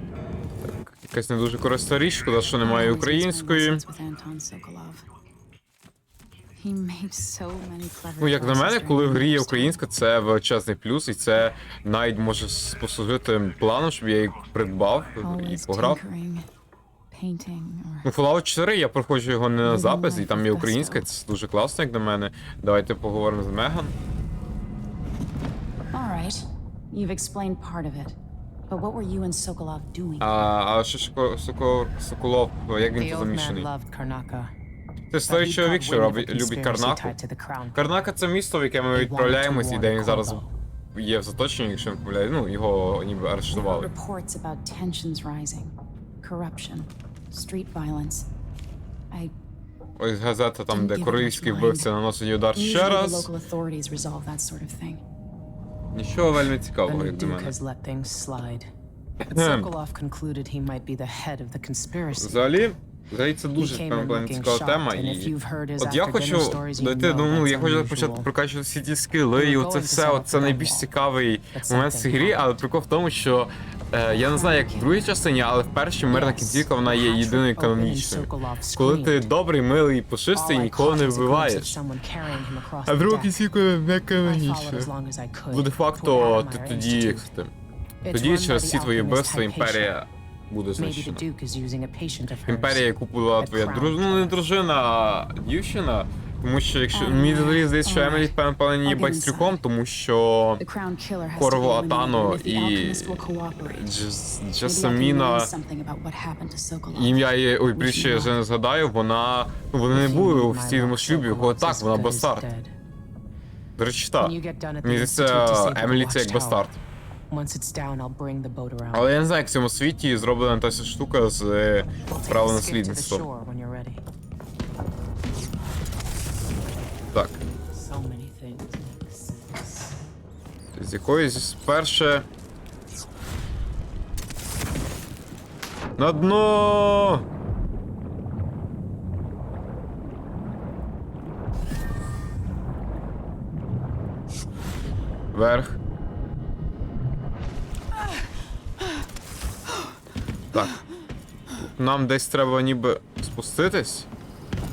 Так, якась не дуже корисна річ, шкода, що немає української. Ну, як на мене, коли в грі є українська, це величезний плюс, і це навіть може послужити планом, щоб я її придбав і пограв. Ну, Fallout 4 я проходжу його не на запис, і там є українська, це дуже класно, як на мене. Давайте поговоримо з Меган. All. You've explained part of it. But what were you and Sokolov doing? А, а що ж Соко- Соколов, як він тут замішаний? Це старий чоловік, що робить, любить Карнаку. tied to the crown. Карнака це місто, в яке ми відправляємось, і де він зараз є в заточенні, якщо не помиляю. Ну, його ніби арештували. Reports about tensions rising, corruption, street violence. I Ось газета там, де корейський вбивця наносить удар ще usually the раз. local authorities resolve that sort of thing. Нічого вельми цікавого, як Duke мене. has let things slide. But Sokolov concluded he might be the head of the conspiracy. Взагалі, взагалі це дуже цікава тема. І от я хочу дойти до ну, я хочу почати прокачувати всі ті скіли, і оце все. От це найбільш цікавий момент в цій грі, але прикол в тому, що е, я не знаю, як в другій частині, але в першій мирна кінцівка вона є єдиною opened канонічною. Коли ти добрий, милий, пушистий, All ніколи не вбиваєш. А друга кінцівка не канонічна. Бо де-факто ти тоді, ти, тоді через всі твої вбивства імперія буде знищена. Імперія, яку була твоя дружина, ну не дружина, а дівчина. Тому що якщо мені здається, що. Емілі певно є байстрюком, тому що Корво Атано і. Джес- Джасаміна. Ім'я її, ой, пріще я вже не згадаю, вона. Ну вони не були у офіційному шлюбі, кого так, вона бастард. До речі, так. Мені здається, Емілі це як бастард. Але я не знаю, як в цьому світі зроблена та вся штука з е, правонаслідництвом. З якоїсь перше. На дно! Вверх. Так. Нам десь треба ніби спуститись.